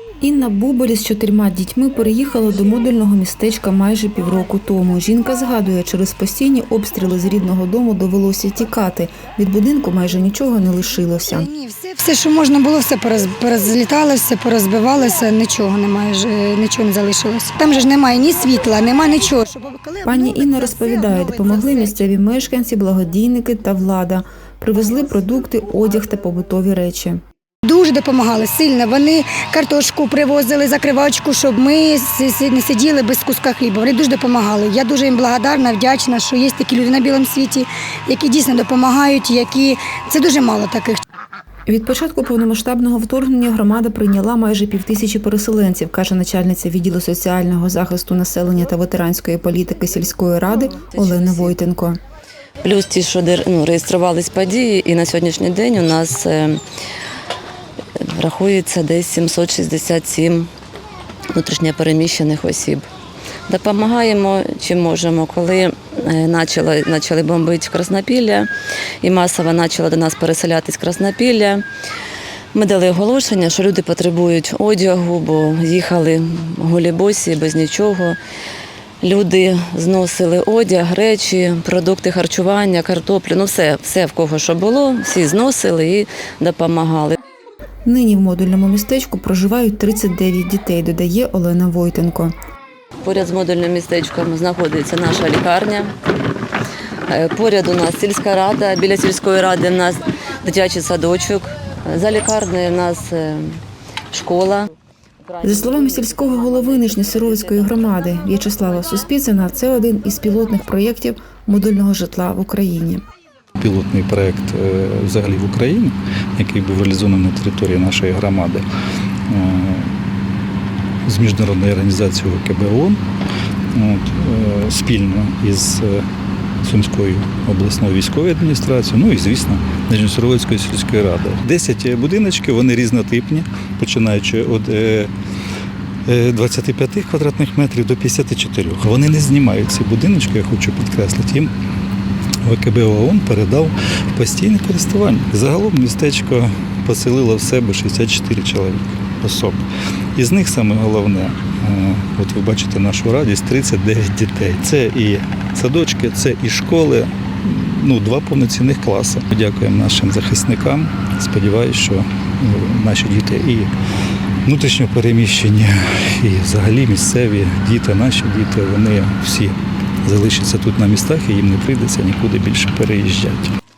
Інна Буболі з чотирма дітьми переїхала до модульного містечка майже півроку тому. Жінка згадує, через постійні обстріли з рідного дому довелося тікати. Від будинку майже нічого не лишилося. Ні, все, все, що можна було, все пороз, порозліталося, все порозбивалося, нічого немає, е, нічого не залишилося. Там же ж немає ні світла, немає нічого. Пані Інна розповідає, допомогли місцеві мешканці, благодійники та влада. Привезли продукти, одяг та побутові речі. Дуже допомагали сильно. Вони картошку привозили, закривачку, щоб ми не сиділи без куска хліба. Вони дуже допомагали. Я дуже їм благодарна, вдячна, що є такі люди на білому світі, які дійсно допомагають, які це дуже мало таких. Від початку повномасштабного вторгнення громада прийняла майже півтисячі переселенців, каже начальниця відділу соціального захисту населення та ветеранської політики сільської ради Олена Войтенко. Плюс ті, що ну, реєструвались події, і на сьогоднішній день у нас е, рахується десь 767 внутрішньопереміщених осіб. Допомагаємо чим можемо. Коли е, почали, почали бомбити Краснопілля і масово почало до нас переселятись Краснопілля, ми дали оголошення, що люди потребують одягу, бо їхали голі босі без нічого. Люди зносили одяг, речі, продукти харчування, картоплю. Ну все, все в кого що було, всі зносили і допомагали. Нині в модульному містечку проживають 39 дітей, додає Олена Войтенко. Поряд з модульним містечком знаходиться наша лікарня. Е, Поряд у нас сільська рада. Біля сільської ради у нас дитячий садочок. За лікарнею у нас е, школа. За словами сільського голови Нижньосировської громади В'ячеслава Суспіцина, це один із пілотних проєктів модульного житла в Україні. Пілотний проєкт е, взагалі в Україні, який був реалізований на території нашої громади е, з міжнародною організацією от, е, спільно із Сумською обласною військовою адміністрацією, ну і, звісно, Нижньосоровецькою сільською радою. Десять будиночків, вони різнотипні, починаючи від е, е, 25 квадратних метрів до 54. Вони не знімають ці будиночки, я хочу підкреслити. Їм ВКБ ООН передав в постійне користування. Загалом містечко поселило в себе 64 чоловіка особ. Із них саме головне, е, от ви бачите нашу радість, 39 дітей. Це і садочки, це і школи, ну, два повноцінних класи. Дякуємо нашим захисникам. Сподіваюся, що е, наші діти і внутрішньо переміщені, і взагалі місцеві діти, наші діти, вони всі залишаться тут на містах і їм не прийдеться нікуди більше переїжджати.